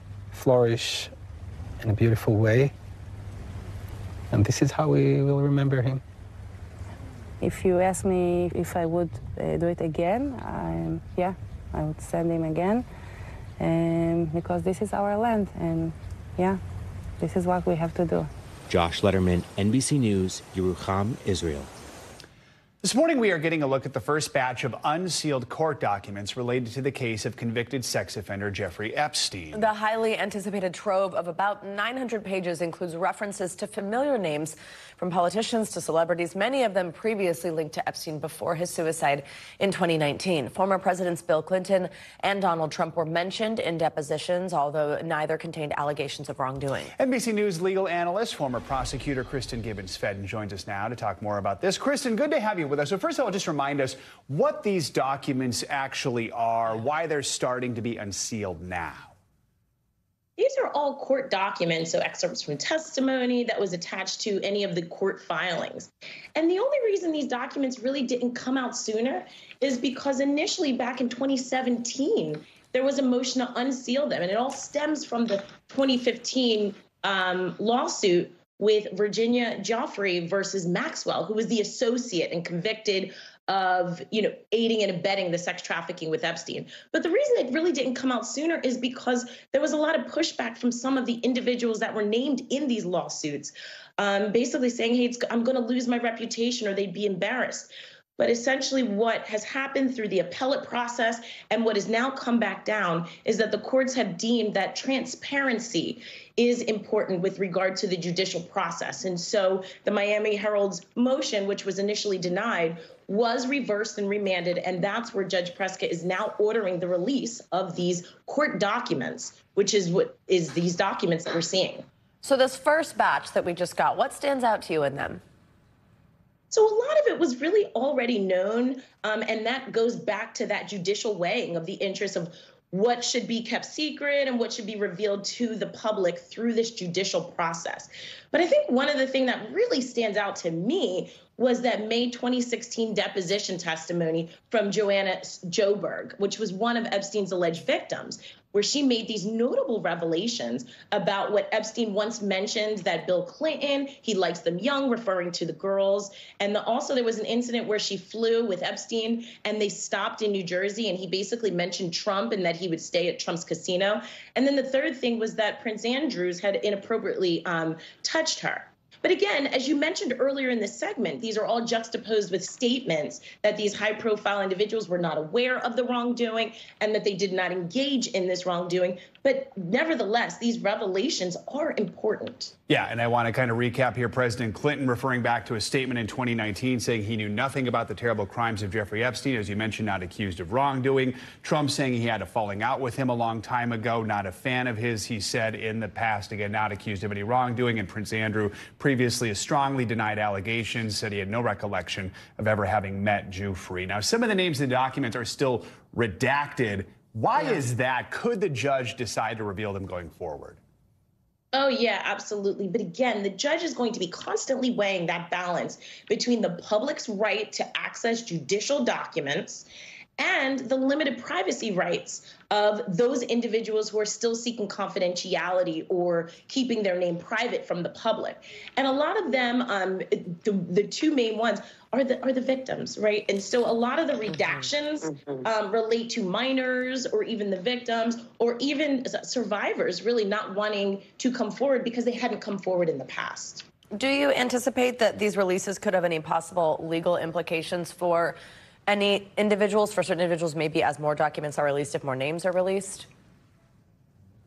flourish in a beautiful way. And this is how we will remember him. If you ask me if I would uh, do it again, yeah, I would send him again. Um, because this is our land, and yeah, this is what we have to do. Josh Lederman, NBC News, Yerucham, Israel. This morning, we are getting a look at the first batch of unsealed court documents related to the case of convicted sex offender Jeffrey Epstein. The highly anticipated trove of about 900 pages includes references to familiar names from politicians to celebrities, many of them previously linked to Epstein before his suicide in 2019. Former Presidents Bill Clinton and Donald Trump were mentioned in depositions, although neither contained allegations of wrongdoing. NBC News legal analyst, former prosecutor Kristen Gibbons Feden joins us now to talk more about this. Kristen, good to have you with us. So, first of all, just remind us what these documents actually are, why they're starting to be unsealed now. These are all court documents, so excerpts from testimony that was attached to any of the court filings. And the only reason these documents really didn't come out sooner is because initially back in 2017, there was a motion to unseal them. And it all stems from the 2015 um, lawsuit with Virginia Giuffre versus Maxwell, who was the associate and convicted of you know aiding and abetting the sex trafficking with Epstein. But the reason it really didn't come out sooner is because there was a lot of pushback from some of the individuals that were named in these lawsuits, um, basically saying, "Hey, I'm going to lose my reputation," or they'd be embarrassed. But essentially, what has happened through the appellate process and what has now come back down is that the courts have deemed that transparency is important with regard to the judicial process. And so the Miami Herald's motion, which was initially denied, was reversed and remanded. And that's where Judge Preska is now ordering the release of these court documents, which is what is these documents that we're seeing. So, this first batch that we just got, what stands out to you in them? So a lot of it was really already known, um, and that goes back to that judicial weighing of the interests of what should be kept secret and what should be revealed to the public through this judicial process. But I think one of the things that really stands out to me was that May 2016 deposition testimony from Johanna Sjoberg, which was one of Epstein's alleged victims, where she made these notable revelations about what Epstein once mentioned that Bill Clinton, he likes them young, referring to the girls. And the, also, there was an incident where she flew with Epstein and they stopped in New Jersey and he basically mentioned Trump and that he would stay at Trump's casino. And then the third thing was that Prince Andrews had inappropriately um, touched her. But again, as you mentioned earlier in this segment, these are all juxtaposed with statements that these high profile individuals were not aware of the wrongdoing and that they did not engage in this wrongdoing. But nevertheless, these revelations are important. Yeah, and I want to kind of recap here. President Clinton referring back to a statement in 2019 saying he knew nothing about the terrible crimes of Jeffrey Epstein, as you mentioned, not accused of wrongdoing. Trump saying he had a falling out with him a long time ago, not a fan of his, he said in the past, again, not accused of any wrongdoing. And Prince Andrew previously has strongly denied allegations, said he had no recollection of ever having met Giuffre. Now, some of the names in the documents are still redacted why yeah. is that? Could the judge decide to reveal them going forward? Oh, yeah, absolutely. But again, the judge is going to be constantly weighing that balance between the public's right to access judicial documents and the limited privacy rights of those individuals who are still seeking confidentiality or keeping their name private from the public. And a lot of them, um, the, the two main ones, are the are the victims, right? And so a lot of the mm-hmm. redactions mm-hmm. um, relate to minors or even the victims or even survivors really not wanting to come forward because they hadn't come forward in the past. Do you anticipate that these releases could have any possible legal implications for any individuals, for certain individuals, maybe as more documents are released, if more names are released?